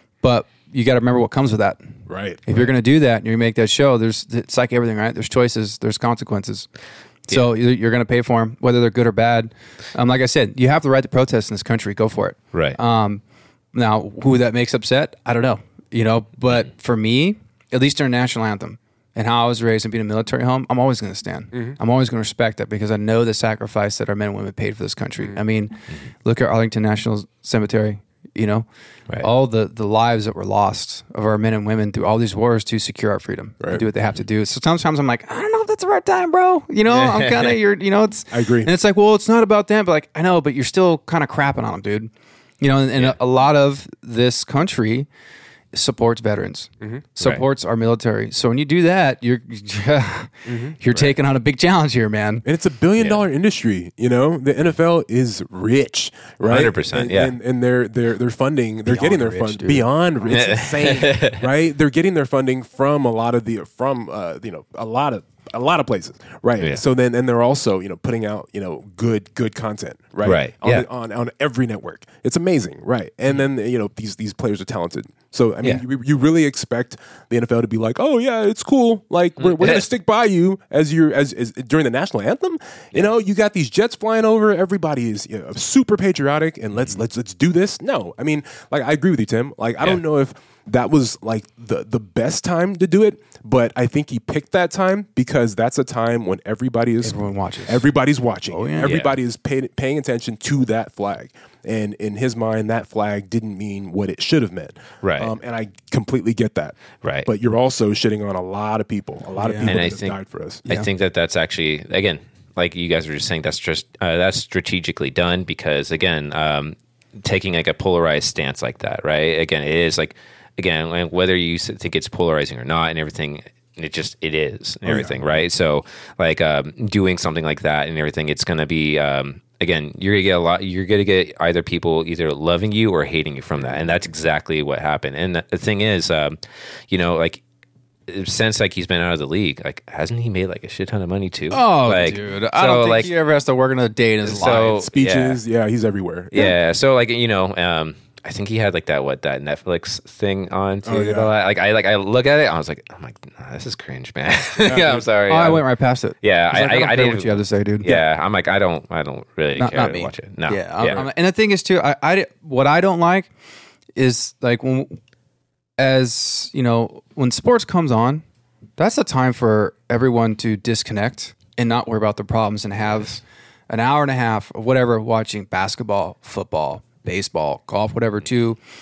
but you got to remember what comes with that. Right. If you're going to do that and you make that show, there's it's like everything, right? There's choices, there's consequences. So you- you're going to pay for them, whether they're good or bad. Um, like I said, you have the right to protest in this country. Go for it. Right. Um, now, who that makes upset, I don't know. You know, Mm-hmm. but for me, at least during national anthem and how I was raised and being a military home, I'm always going to stand. Mm-hmm. I'm always going to respect that because I know the sacrifice that our men and women paid for this country. Mm-hmm. I mean, look at Arlington National Cemetery. You know, Right. all the the lives that were lost of our men and women through all these wars to secure our freedom and Right. do what they have to do. So sometimes I'm like, I don't know if that's the right time, bro. You know, I'm kind of you're, you know, it's I agree. and it's like, well, it's not about them, but like I know, but you're still kind of crapping on them, dude. You know, and, and a, a lot of this country supports veterans, Mm-hmm. supports our military. So when you do that, you're Mm-hmm. you're taking on a big challenge here, man. And it's a billion dollar industry, you know. The NFL is rich, right? 100%, And- yeah. and, and they're they're they're funding, they're getting their rich, fund dude. beyond rich, it's insane, right? They're getting their funding from a lot of the from uh, you know a lot of a lot of places, right? Yeah. So then and they're also you know putting out you know good good content, right? Right, On, yeah. the- on on every network, it's amazing, right? And then you know these these players are talented, so I mean Yeah. you, you really expect the NFL to be like, oh yeah, it's cool, like we're, we're gonna stick by you as you as, as during the national anthem. You know, you got these jets flying over. Everybody is you know, super patriotic, and let's Mm-hmm. let's let's do this. No, I mean, like I agree with you, Tim. Like I don't know if that was like the the best time to do it, but I think he picked that time because that's a time when everybody is Everyone watches. Everybody's watching. Oh, Everybody Yeah. is pay, paying attention to that flag. And in his mind, that flag didn't mean what it should have meant. Um, Right. and I completely get that. Right. But you're also shitting on a lot of people. A lot of people And I that have think- died for us. I think that that's actually again, like you guys were just saying, that's just uh, that's strategically done because again, um, taking like a polarized stance like that, right? Again, it is like again, like, whether you s- think it's polarizing or not, and everything. It just it is and everything, right? So like um, doing something like that and everything, it's gonna be um, again. You're gonna get a lot. You're gonna get either people either loving you or hating you from that, and that's exactly what happened. And the thing is, um, you know, like since like he's been out of the league, like hasn't he made like a shit ton of money too? Oh, like, dude, I don't so, think he ever has to work another day in his So- life. Speeches, yeah. he's everywhere. yeah. So like you know, um, I think he had like that what that Netflix thing on Oh, too. yeah. and all that. Like I like I look at it, I was like, I'm like, nah, this is cringe, man. yeah, I'm sorry. Oh, I Um, went right past it. Yeah, I, was like, I, don't I, I, care didn't. what you have to say, dude. yeah, I'm like, I don't, I don't really not, care not to me. watch it. No, Yeah. I'm- I'm- and the thing is too, I, I di- what I don't like is like when, as you know, when sports comes on, that's a time for everyone to disconnect and not worry about the problems and have an hour and a half or whatever watching basketball, football, baseball, golf, whatever to